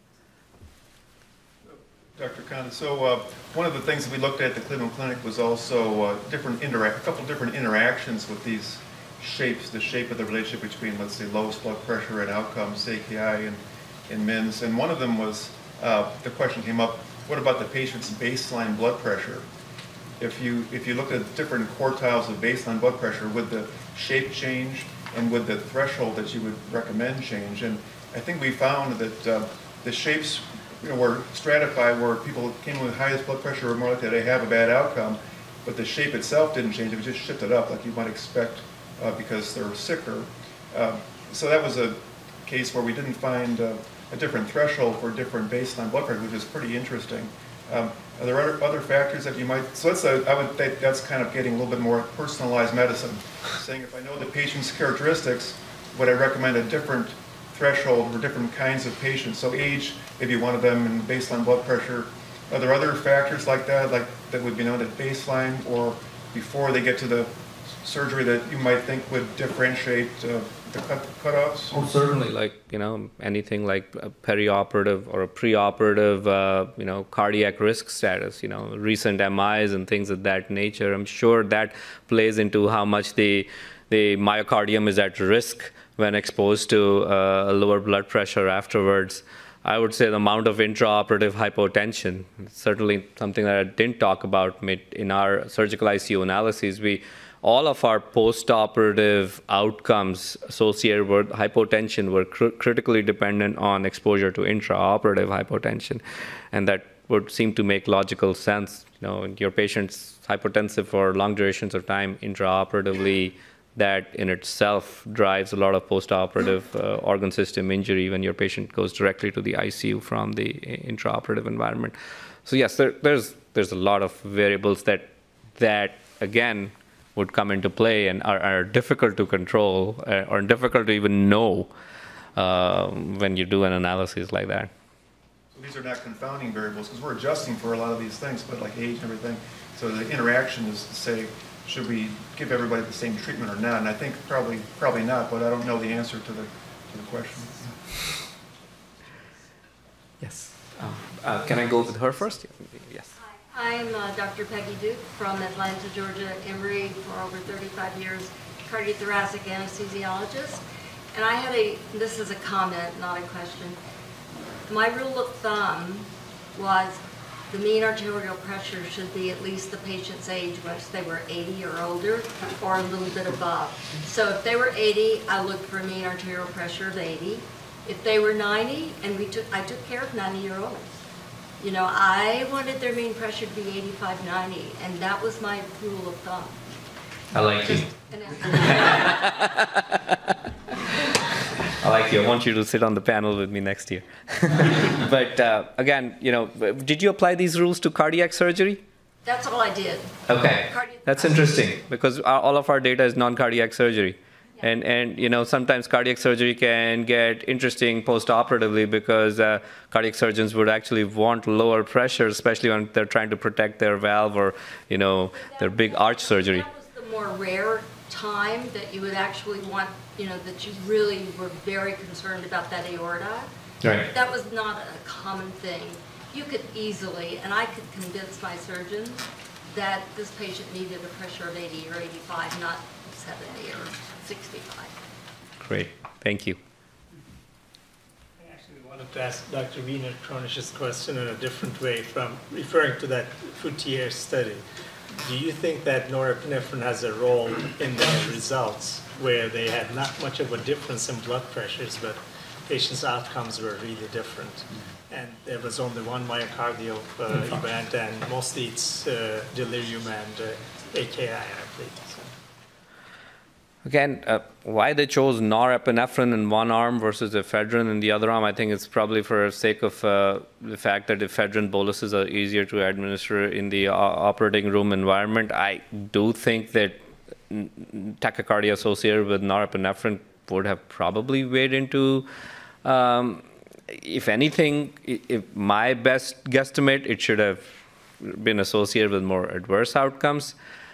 Dr. Khan, so uh, one of the things that we looked at at the Cleveland Clinic was also uh, different a couple different interactions with these shapes, the shape of the relationship between, let's say, lowest blood pressure and outcomes, AKI and, and MINS. And one of them was, uh, the question came up, what about the patient's baseline blood pressure? If you, if you look at different quartiles of baseline blood pressure, would the shape change and would the threshold that you would recommend change? And I think we found that uh, the shapes you know, were stratified where people came with highest blood pressure were more likely to have a bad outcome, but the shape itself didn't change. It just shifted up like you might expect uh, because they're sicker. Uh, so that was a case where we didn't find uh, a different threshold for different baseline blood pressure, which is pretty interesting. Um, are there other, other factors that you might, so that's a, I would think that's kind of getting a little bit more personalized medicine, saying if I know the patient's characteristics, would I recommend a different threshold for different kinds of patients? So age, maybe one of them, and baseline blood pressure. Are there other factors like that, like that would be known at baseline or before they get to the surgery that you might think would differentiate uh, the cut cutoffs? Oh, certainly. Like you know, anything like a perioperative or a preoperative, uh, you know, cardiac risk status. You know, recent MIs and things of that nature. I'm sure that plays into how much the the myocardium is at risk when exposed to uh, a lower blood pressure afterwards. I would say the amount of intraoperative hypotension, certainly something that I didn't talk about in our surgical ICU analyses. We all of our post-operative outcomes associated with hypotension were cr critically dependent on exposure to intraoperative hypotension, and that would seem to make logical sense. You know, your patient's hypotensive for long durations of time intraoperatively that in itself drives a lot of postoperative uh, organ system injury when your patient goes directly to the ICU from the intraoperative environment. So yes, there, there's there's a lot of variables that that again would come into play and are, are difficult to control uh, or difficult to even know uh, when you do an analysis like that. So these are not confounding variables because we're adjusting for a lot of these things, but like age and everything. So the interaction is to say should we give everybody the same treatment or not? And I think probably probably not, but I don't know the answer to the to the question. Yes. Uh, uh, can I go with her first? Yes. I'm uh, Dr. Peggy Duke from Atlanta, Georgia, Emory for over 35 years, cardiothoracic anesthesiologist. And I had a, this is a comment, not a question. My rule of thumb was the mean arterial pressure should be at least the patient's age, once they were 80 or older, or a little bit above. So if they were 80, I looked for a mean arterial pressure of 80. If they were 90, and we took, I took care of 90-year-olds. You know, I wanted their mean pressure to be 85, 90, and that was my rule of thumb. I like you. I like you. I want you to sit on the panel with me next year. but uh, again, you know, did you apply these rules to cardiac surgery? That's all I did. Okay, Cardiac- that's interesting because all of our data is non-cardiac surgery, and and you know sometimes cardiac surgery can get interesting post-operatively because uh, cardiac surgeons would actually want lower pressure, especially when they're trying to protect their valve or you know their big arch surgery. That was the more rare time that you would actually want, you know, that you really were very concerned about that aorta. Right. That was not a common thing. You could easily, and I could convince my surgeon that this patient needed a pressure of 80 or 85, not 70 or 65. Great, thank you. I actually wanted to ask Dr. Wiener Kronish's question in a different way from referring to that Futier study. Do you think that norepinephrine has a role in the results where they had not much of a difference in blood pressures, but patients' outcomes were really different? And there was only one myocardial uh, event, and mostly it's uh, delirium and uh, AKI, I believe. Again, uh, why they chose norepinephrine in one arm versus ephedrine in the other arm, I think it's probably for sake of uh, the fact that ephedrine boluses are easier to administer in the uh, operating room environment. I do think that tachycardia associated with norepinephrine would have probably weighed into, um, if anything, if my best guesstimate, it should have been associated with more adverse outcomes.